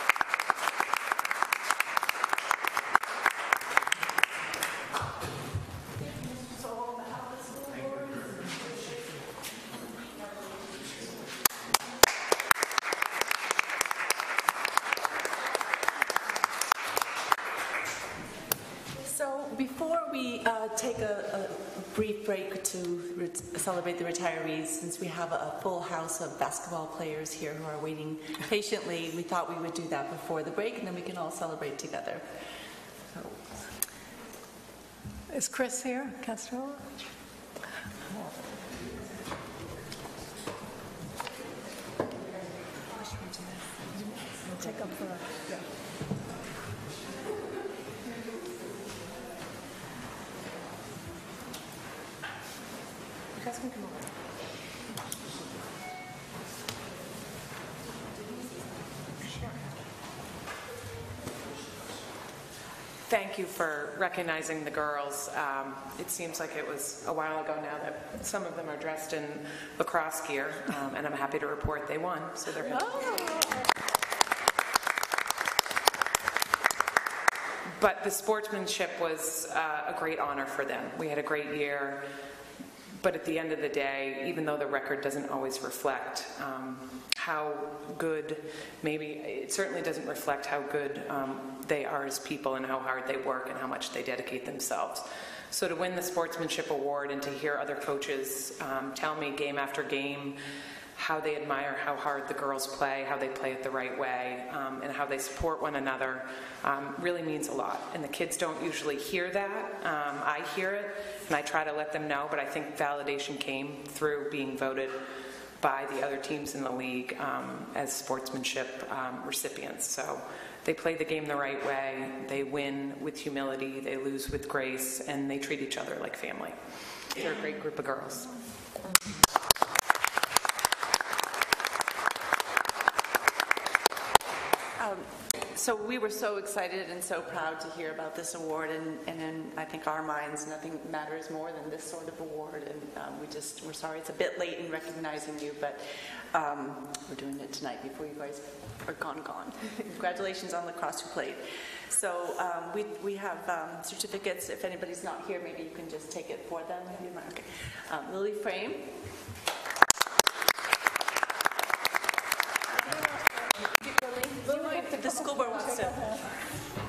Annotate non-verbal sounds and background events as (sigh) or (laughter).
So before we uh, take a, a brief break to re- celebrate the retirees, since we have a full house of basketball players here who are waiting patiently, we thought we would do that before the break, and then we can all celebrate together. Is Chris here, Castro? Take up for, yeah. You guys can come over. Thank you for recognizing the girls. Um, It seems like it was a while ago now that some of them are dressed in lacrosse gear, um, and I'm happy to report they won, so they're happy. but the sportsmanship was uh, a great honor for them. We had a great year, but at the end of the day, even though the record doesn't always reflect um, how good, maybe, it certainly doesn't reflect how good um, they are as people and how hard they work and how much they dedicate themselves. So to win the sportsmanship award and to hear other coaches um, tell me game after game how they admire how hard the girls play, how they play it the right way, um, and how they support one another um, really means a lot. And the kids don't usually hear that. Um, I hear it, and I try to let them know, but I think validation came through being voted by the other teams in the league um, as sportsmanship um, recipients. So they play the game the right way, they win with humility, they lose with grace, and they treat each other like family. They're a great group of girls. Um, So we were so excited and so proud to hear about this award, and, and in, I think, our minds, nothing matters more than this sort of award, and um, we just, we're sorry it's a bit late in recognizing you, but um, we're doing it tonight before you guys are gone, gone. (laughs) Congratulations on lacrosse who played. So um, we, we have um, certificates, if anybody's not here, maybe you can just take it for them. Okay. Um, Lily Frame. Lily, if the school board wants to.